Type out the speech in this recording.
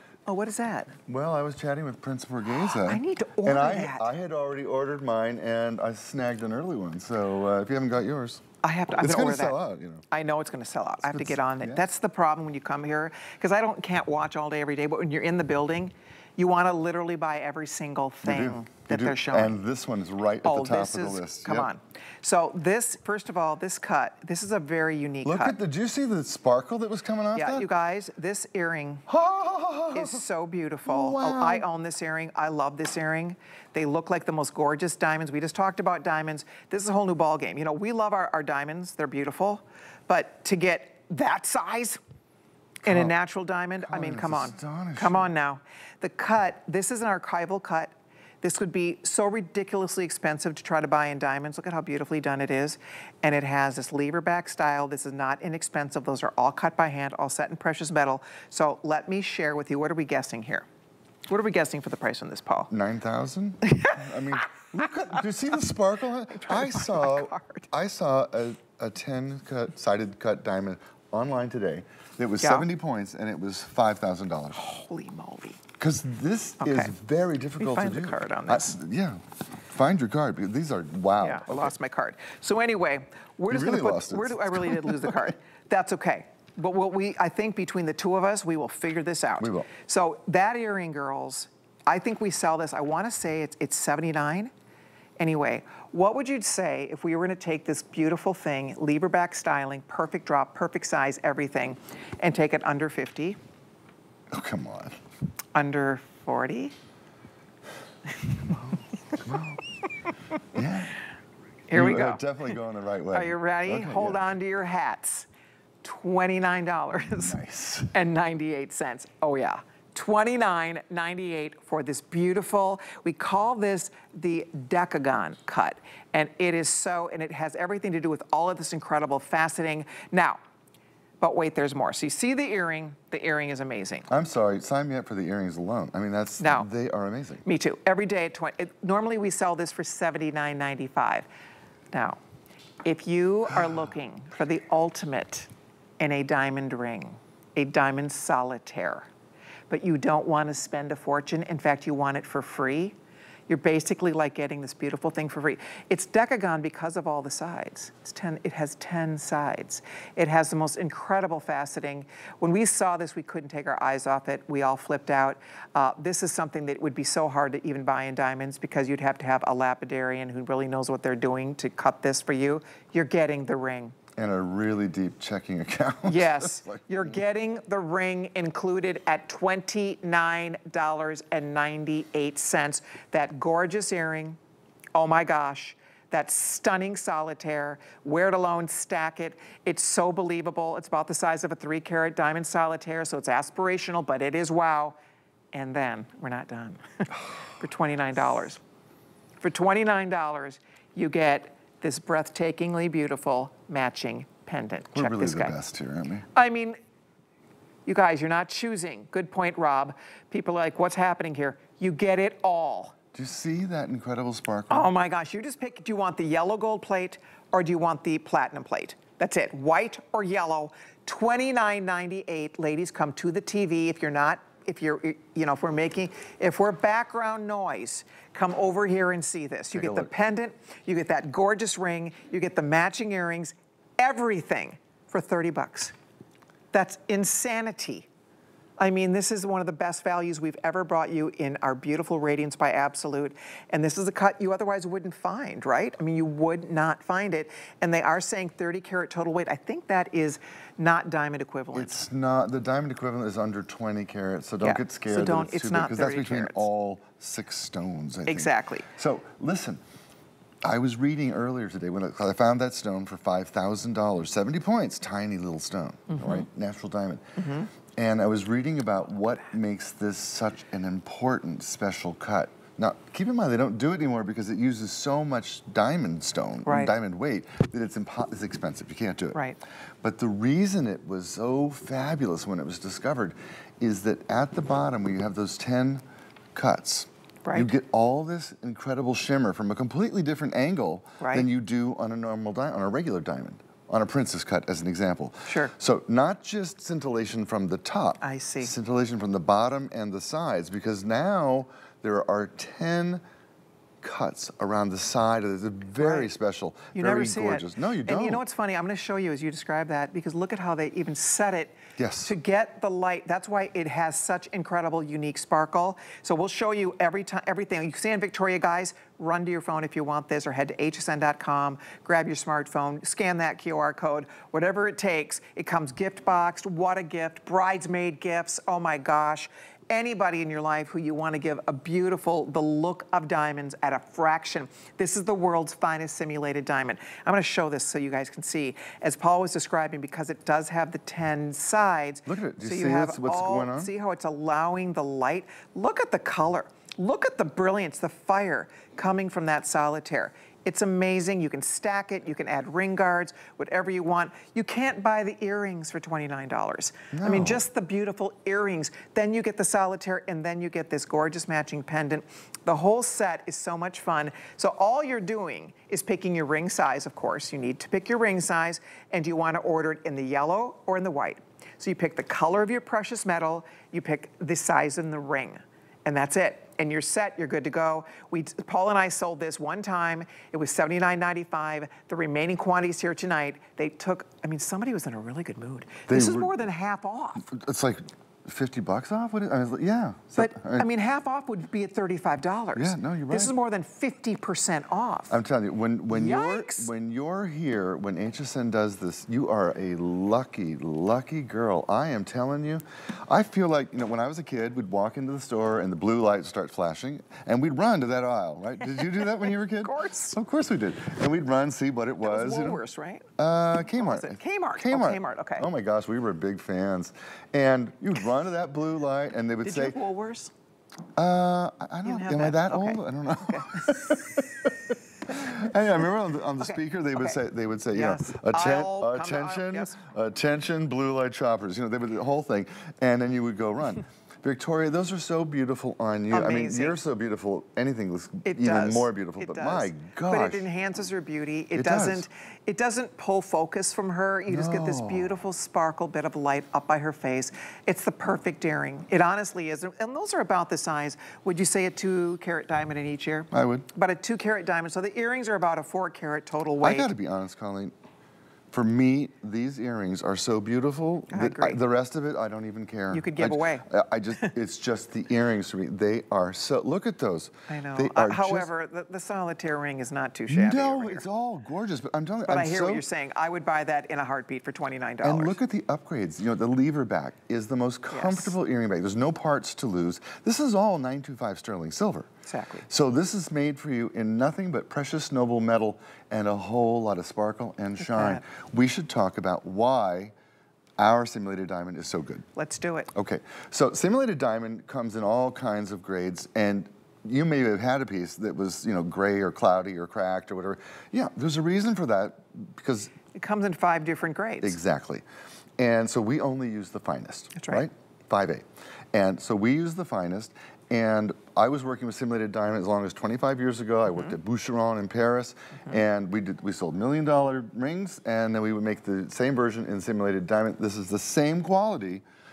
Oh, what is that? well, I was chatting with Prince Borghese. I need to order and I, that. I had already ordered mine, and I snagged an early one. So uh, if you haven't got yours, I have to. I'm It's gonna gonna sell out, you know. I know it's going to sell out. I have to get on it. yeah. That's the problem when you come here, because I don't can't watch all day every day. But when you're in the building, You want to literally buy every single thing that they're showing. And this one is right at oh, the top this of the is, list. come Yep. on. So this, first of all, this cut, this is a very unique Look cut. at the, did you see the sparkle that was coming off yeah, that? you guys, this earring is so beautiful. Oh, I own this earring. I love this earring. They look like the most gorgeous diamonds. We just talked about diamonds. This is a whole new ball game. You know, we love our, our diamonds. They're beautiful. But to get that size in a natural diamond, I mean, come on. Come on now. The cut, this is an archival cut. This would be so ridiculously expensive to try to buy in diamonds. Look at how beautifully done it is. And it has this lever back style. This is not inexpensive. Those are all cut by hand, all set in precious metal. So let me share with you, what are we guessing here? What are we guessing for the price on this, Paul? 9,000? I mean, look at, do you see the sparkle? I saw. I saw a, a 10 cut, sided cut diamond online today that was Yeah. 70 points and it was $5,000. Holy moly. Because this is very difficult find to do. card on I- this. yeah, find your card because these are, wow. Yeah, I Okay. lost my card. So anyway, we're You just really gonna put, lost it. where do, I really did lose the card. That's okay. But what we, I think between the two of us, we will figure this out. We will. So that earring, girls, I think we sell this, I wanna say it's, it's 79. Anyway, what would you say if we were gonna take this beautiful thing, lever back styling, perfect drop, perfect size, everything, and take it under 50, Oh, come on. under 40? come on. Come on. Yeah. Here we You are go. definitely going the right way. Are you ready? Okay, Hold yeah. on to your hats. $29 Nice. and 98 cents. Oh yeah. $29.98 for this beautiful, we call this the decagon cut. And it is so, and it has everything to do with all of this incredible faceting. Now, but wait, there's more. So you see the earring, the earring is amazing. I'm sorry, sign me up for the earrings alone. I mean, that's, No. they are amazing. Me too. Every day at 20. It, normally we sell this for $79.95. Now, if you are looking for the ultimate in a diamond ring, a diamond solitaire, but you don't want to spend a fortune, in fact, you want it for free, you're basically like getting this beautiful thing for free. It's decagon because of all the sides. It's 10, it has 10 sides. It has the most incredible faceting. When we saw this, we couldn't take our eyes off it. We all flipped out. Uh, this is something that would be so hard to even buy in diamonds because you'd have to have a lapidarian who really knows what they're doing to cut this for you. You're getting the ring. And a really deep checking account. Yes, like- you're hmm. getting the ring included at $29.98. That gorgeous earring, oh my gosh, that stunning solitaire, wear it alone, stack it. It's so believable. It's about the size of a three carat diamond solitaire, so it's aspirational, but it is wow. And then, we're not done, for $29. For $29, you get this breathtakingly beautiful matching pendant. We're Check really this the guy. best here, aren't we? I mean, you guys, you're not choosing. Good point, Rob. People are like, what's happening here? You get it all. Do you see that incredible sparkle? Oh my gosh, you just pick, do you want the yellow gold plate or do you want the platinum plate? That's it, white or yellow, $29.98. Ladies, come to the TV if you're not, if you're, you know, if we're making, if we're background noise, come over here and see this. You Take get the pendant, you get that gorgeous ring, you get the matching earrings, everything for 30 bucks. That's insanity. I mean, this is one of the best values we've ever brought you in our beautiful Radiance by Absolute. And this is a cut you otherwise wouldn't find, right? I mean, you would not find it. And they are saying 30 karat total weight. I think that is not diamond equivalent. It's not, the diamond equivalent is under 20 carats, so don't Yeah, get scared so don't- it's, it's too not because that's between carats. all six stones, I think. Exactly. So listen, I was reading earlier today when I found that stone for $5,000, 70 points, tiny little stone, Mm-hmm. right? Natural diamond. And I was reading about what makes this such an important special cut. Now, keep in mind, they don't do it anymore because it uses so much diamond stone, and Right. diamond weight, that it's, it's expensive. You can't do it. Right. But the reason it was so fabulous when it was discovered is that at the bottom, where you have those 10 cuts, Right. you get all this incredible shimmer from a completely different angle Right. than you do on a normal diamond, on a regular diamond, on a princess cut, as an example. Sure. So not just scintillation from the top. I see. Scintillation from the bottom and the sides, because now there are 10 cuts around the side of it. It's a very Right. special, You very gorgeous. it. No, you don't. And you know what's funny? I'm going to show you as you describe that because look at how they even set it Yes. to get the light. That's why it has such incredible, unique sparkle. So we'll show you every time, everything. You see in Victoria, guys, run to your phone if you want this or head to hsn.com, grab your smartphone, scan that QR code, whatever it takes. It comes gift boxed. What a gift. Bridesmaid gifts. Oh my gosh anybody in your life who you want to give a beautiful, the look of diamonds at a fraction. This is the world's finest simulated diamond. I'm going to show this so you guys can see. As Paul was describing, because it does have the 10 sides. Look at it. Do you so see you have what's all, going on? See how it's allowing the light? Look at the color. Look at the brilliance, the fire coming from that solitaire. It's amazing. You can stack it. You can add ring guards, whatever you want. You can't buy the earrings for $29. I mean, just the beautiful earrings. Then you get the solitaire, and then you get this gorgeous matching pendant. The whole set is so much fun. So all you're doing is picking your ring size, of course. You need to pick your ring size, and you want to order it in the yellow or in the white. So you pick the color of your precious metal, you pick the size in the ring, and that's it. And you're set, you're good to go. We, Paul and I sold this one time. It was $79.95. The remaining quantities here tonight, they took, I mean, somebody was in a really good mood. They this is were- more than half off. It's like 50 bucks off? What is, I like, yeah. But I mean, half off would be at $35. Yeah, no, you're right. This is more than 50% off. I'm telling you, when when Yikes. you're when you're here, when HSN does this, you are a lucky, lucky girl. I am telling you. I feel like you know when I was a kid, we'd walk into the store and the blue light would start flashing, and we'd run to that aisle, right? Did you do that when you were a kid? Of course. Of course we did. And we'd run, see what it That was. was you know. Right? Uh, Kmart. it? Kmart. Oh, Kmart. Kmart, okay. Oh my gosh, we were big fans. And you'd run to that blue light, and they would Did say, you have Woolworths? uh, I don't Am I that? that Okay. old? I don't know. Hey, I remember on the, on the Okay, speaker they would okay. say they would say Yes. you know atten- Aisle, come aisle, attention yes. attention blue light choppers you know they would the whole thing and then you would go run. Victoria, those are so beautiful on you. I mean, you're so beautiful. Anything looks It even does. more beautiful. It but does. my gosh, But it enhances her beauty. It, It does. doesn't. It doesn't pull focus from her. You just get this beautiful sparkle bit of light up by her face. It's the perfect earring. It honestly is. And those are about the size. Would you say a two carat diamond in each ear? I would. About a two carat diamond. So the earrings are about a four carat total weight. I weight. got to be honest, Colleen. For me, these earrings are so beautiful I that agree. the rest of it, I don't even care. You could give j- away. I, I just, it's just the earrings for me. They are so. Look at those. I know. They Uh, are just- however, the, the solitaire ring is not too shabby. no, it's all gorgeous. But I'm telling you, But I'm I hear so, what you're saying. I would buy that in a heartbeat for $29. And look at the upgrades. You know, the lever back is the most comfortable earring bag. There's no parts to lose. This is all 925 sterling silver. Exactly. So this is made for you in nothing but precious noble metal and a whole lot of sparkle and shine. We should talk about why our simulated diamond is so good. Let's do it. Okay, so simulated diamond comes in all kinds of grades, and you may have had a piece that was, you know, gray or cloudy or cracked or whatever. Yeah, there's a reason for that because It comes in five different grades. Exactly. And so we only use the finest. That's right. 5A. And so we use the finest. And I was working with simulated diamond as long as 25 years ago. I worked at Boucheron in Paris, and we did we sold million dollar rings, and then we would make the same version in simulated diamond. This is the same quality